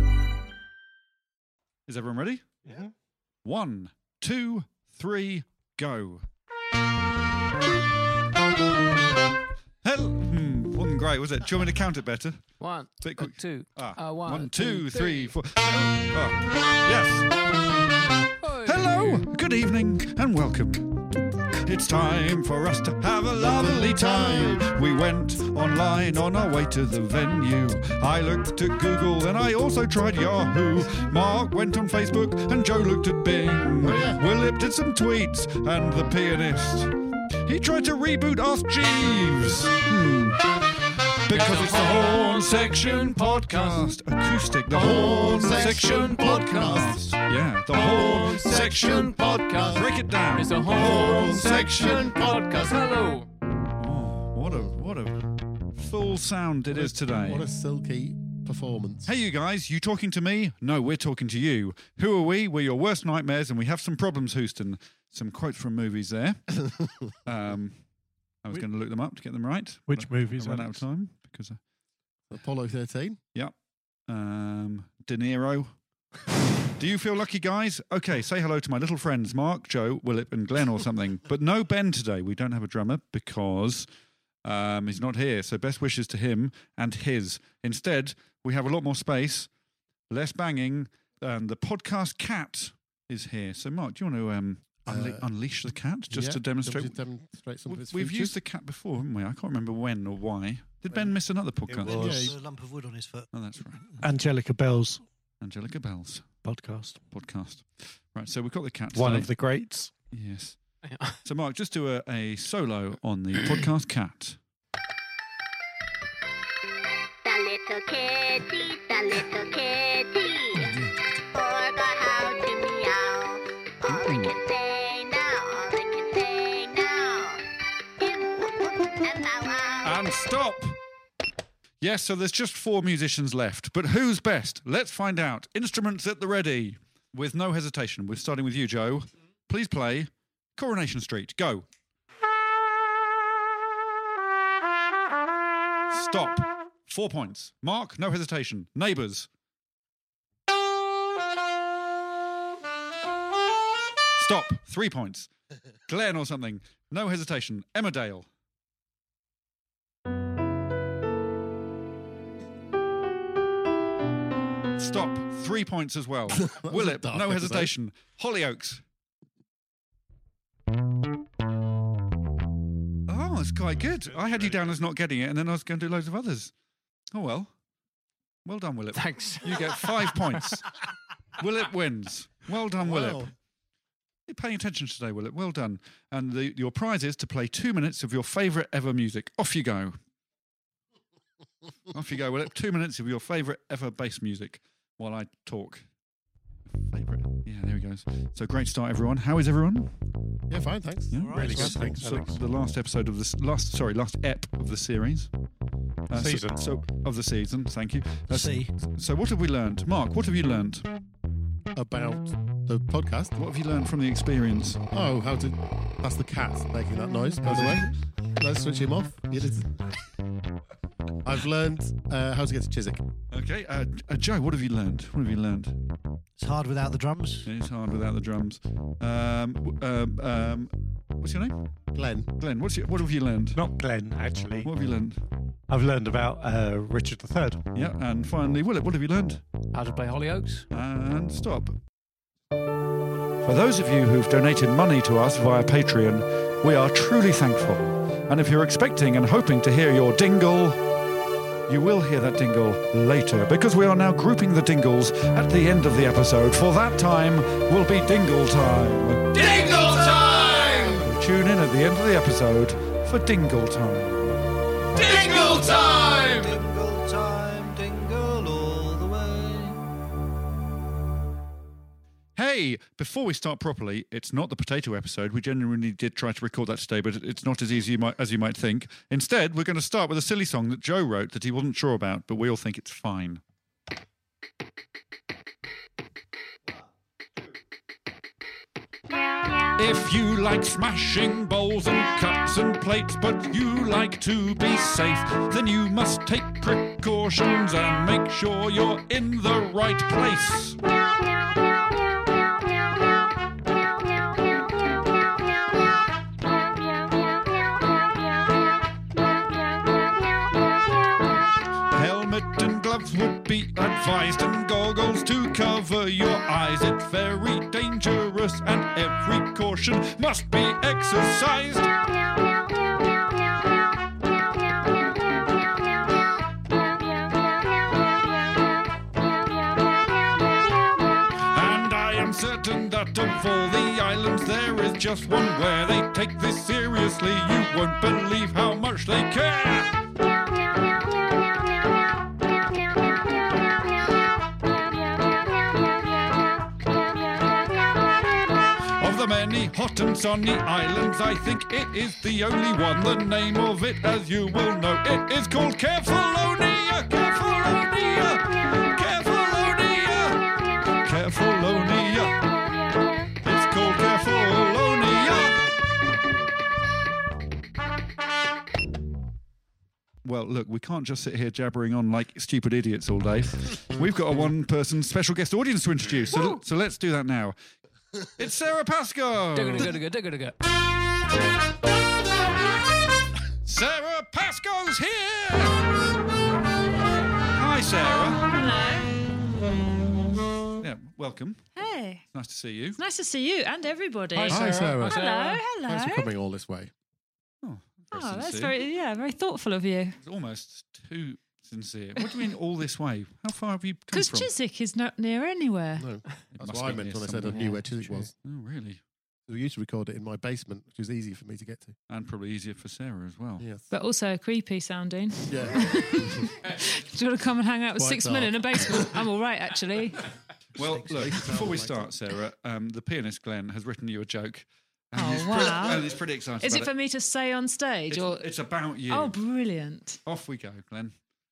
Is everyone ready? Yeah. One, two, three, go. Hell, hmm, wasn't great, was it? Do you want me to count it better? One, Bit uh, quick. two, Ah, uh, one, two, three, four. Oh, yes. Oi. Hello, good evening, and welcome. It's time for us to have a lovely time. We went online on our way to the venue. I looked at Google and I also tried Yahoo. Mark went on Facebook and Joe looked at Bing. Willip did some tweets and the pianist. He tried to reboot Ask Jeeves. Hmm. Because it's the Horn Section Podcast. Acoustic, the Horn Section Podcast. Yeah, the Horn Section Podcast. Break it down. It's a whole section podcast. Hello. What a what a full sound it is today. What a silky performance. Hey, you guys, you talking to me? No, we're talking to you. Who are we? We're your worst nightmares, and we have some problems, Houston. Some quotes from movies there. um, I was going to look them up to get them right. Which but I- movies, I ran out of Alex? time because, I, Apollo 13. yeah, um, De Niro. Do you feel lucky, guys? Okay, say hello to my little friends Mark, Joe, Willip, and Glenn, or something. but no Ben today. We don't have a drummer because um, he's not here. So best wishes to him and his. Instead, we have a lot more space, less banging, and the podcast cat is here. So Mark, do you want to um, unle- Uh, unleash the cat just Yeah, to demonstrate? to demonstrate some of We've, its we've features. used the cat before, haven't we? I can't remember when or why. Did Ben miss another podcast? was- Yeah, a lump of wood on his foot. Oh, that's right. Angelica Bell's Angelica Bell's podcast. podcast. Right, so we've got the cat. One today. of the greats. Yes. So, Mark, just do a, a solo on the podcast cat. The little kitty, the little kitty, forgot how to meow. All I can say now, all I can say now, is and bow wow. And stop! Yes, so there's just four musicians left, but who's best? Let's find out. Instruments at the ready. With no hesitation, we're starting with you, Joe. Please play Coronation Street. Go. Stop. Four points. Mark, no hesitation. Neighbours. Stop. Three points. Glenn or something. No hesitation. Emmerdale. Stop. Three points as well. was a Willip, dark no episode. hesitation. Hollyoaks. Oh, that's quite good. I had you down as not getting it, and then I was going to do loads of others. Oh well. Well done, Willip. Thanks. You get five points. Willip wins. Well done, Willip. Wow. You're paying attention today, Willip. Well done. And the, your prize is to play two minutes of your favourite ever music. Off you go. Off you go, Willip. Two minutes of your favourite ever bass music while I talk. Favourite. Yeah, there he goes. So great start, everyone. How is everyone? Yeah, fine, thanks. Yeah, Really good. Fine, Thanks, So Alex. the last episode of this last sorry last ep of the series Uh, so- Season. so, of the season thank you Uh, so- See, so what have we learned mark what have you learned About the podcast. what have you learned from the experience Oh, how to. That's the cat making that noise, by the way. Let's switch him off. It is- I've learned uh, how to get to Chiswick. okay uh, uh, joe what have you learned what have you learned it's hard without the drums. it's hard without the drums um, w- um, um, what's your name Glenn. glenn what's your, what have you learned Not Glenn, actually. what have you learned I've learned about uh, Richard III. yeah and finally willett what have you learned How to play Hollyoaks? And stop. For those of you who've donated money to us via Patreon, we are truly thankful. And if you're expecting and hoping to hear your dingle, you will hear that dingle later because we are now grouping the dingles at the end of the episode. For that time will be dingle time. Dingle time! Tune in at the end of the episode for dingle time. Dingle time, dingle all the way. Hey, before we start properly, it's not the potato episode. We genuinely did try to record that today, but it's not as easy you might, as you might think. Instead, we're going to start with a silly song that Joe wrote that he wasn't sure about, but we all think it's fine. If you like smashing bowls and cups and plates, but you like to be safe, then you must take precautions and make sure you're in the right place. Helmet and gloves would be advised, and goggles to cover your eyes. It's very dangerous, and every caution must be exercised. And I am certain that of all the islands, there is just one where they take this seriously. You won't believe how much they care. Of the many hot and sunny islands, I think it is the only one. The name of it, as you will know, it is called Kefalonia. Kefalonia. Kefalonia. Kefalonia. It's called Kefalonia. Well, look, we can't just sit here jabbering on like stupid idiots all day. We've got a one person special guest audience to introduce, so, so let's do that now. It's Sarah Pascoe. Digga-digga-digga, digga-digga. Sarah Pascoe's here! Hi, Sarah. Hello. Yeah, welcome. Hey. It's nice to see you. It's nice to see you and everybody. Hi, Sarah. Hello, Thanks for hello. coming all this way. Oh, very Oh, that's sincere. very yeah, very thoughtful of you. It's almost too sincere. What do you mean all this way? How far have you come Because from? Chiswick is not near anywhere. No, It that's must what I be meant near when I said I somewhere. knew where Chiswick was. Oh, really? We used to record it in my basement, which was easy for me to get to. And probably easier for Sarah as well. Yes. But also creepy sounding. Yeah. Do you want to come and hang out with Quite six dark. men in a basement? I'm all right, actually. Well, look, before we start, Sarah, um, the pianist Glenn has written you a joke. And Oh, he's wow. Pretty, and he's pretty excited. Is it about for me to say on stage It's, or? it's about you. Oh, brilliant! Off we go, Glenn.